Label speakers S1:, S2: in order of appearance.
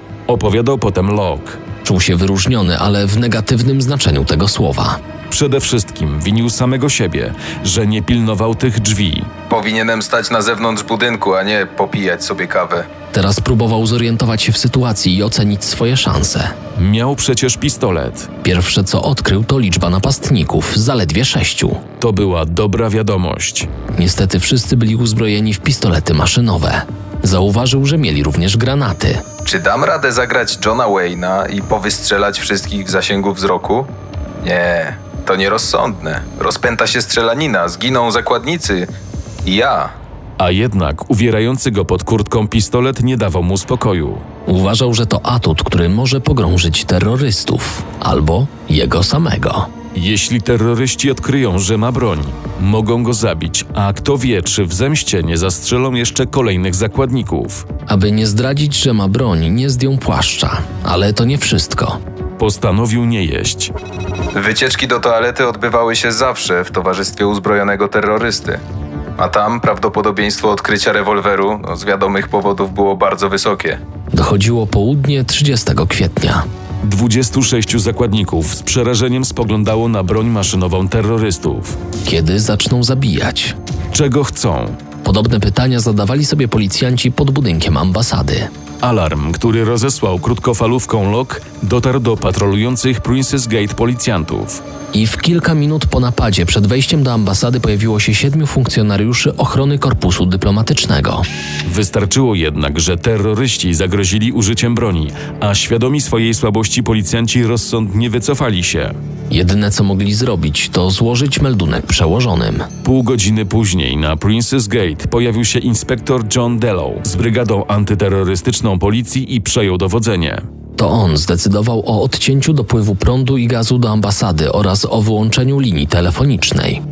S1: Opowiadał potem Locke.
S2: Czuł się wyróżniony, ale w negatywnym znaczeniu tego słowa.
S1: Przede wszystkim winił samego siebie, że nie pilnował tych drzwi.
S3: Powinienem stać na zewnątrz budynku, a nie popijać sobie kawę.
S2: Teraz próbował zorientować się w sytuacji i ocenić swoje szanse.
S1: Miał przecież pistolet.
S2: Pierwsze co odkrył to liczba napastników, zaledwie sześciu.
S1: To była dobra wiadomość.
S2: Niestety wszyscy byli uzbrojeni w pistolety maszynowe. Zauważył, że mieli również granaty.
S3: Czy dam radę zagrać Johna Wayna i powystrzelać wszystkich w zasięgu wzroku? Nie, to nierozsądne. Rozpęta się strzelanina, zginą zakładnicy i ja.
S1: A jednak uwierający go pod kurtką pistolet nie dawał mu spokoju.
S2: Uważał, że to atut, który może pogrążyć terrorystów albo jego samego.
S1: Jeśli terroryści odkryją, że ma broń, mogą go zabić, a kto wie, czy w zemście nie zastrzelą jeszcze kolejnych zakładników.
S2: Aby nie zdradzić, że ma broń, nie zdjął płaszcza. Ale to nie wszystko.
S1: Postanowił nie jeść.
S3: Wycieczki do toalety odbywały się zawsze w towarzystwie uzbrojonego terrorysty. A tam prawdopodobieństwo odkrycia rewolweru no, z wiadomych powodów było bardzo wysokie.
S2: Dochodziło południe 30 kwietnia.
S1: 26 zakładników z przerażeniem spoglądało na broń maszynową terrorystów.
S2: Kiedy zaczną zabijać?
S1: Czego chcą?
S2: Podobne pytania zadawali sobie policjanci pod budynkiem ambasady.
S1: Alarm, który rozesłał krótkofalówką LOK, dotarł do patrolujących Princess Gate policjantów.
S2: I w kilka minut po napadzie przed wejściem do ambasady pojawiło się siedmiu funkcjonariuszy ochrony korpusu dyplomatycznego.
S1: Wystarczyło jednak, że terroryści zagrozili użyciem broni, a świadomi swojej słabości policjanci rozsądnie wycofali się.
S2: Jedyne co mogli zrobić, to złożyć meldunek przełożonym.
S1: Pół godziny później na Princess Gate pojawił się inspektor John Dellow z brygadą antyterrorystyczną policji i przejął dowodzenie.
S2: To on zdecydował o odcięciu dopływu prądu i gazu do ambasady oraz o wyłączeniu linii telefonicznej.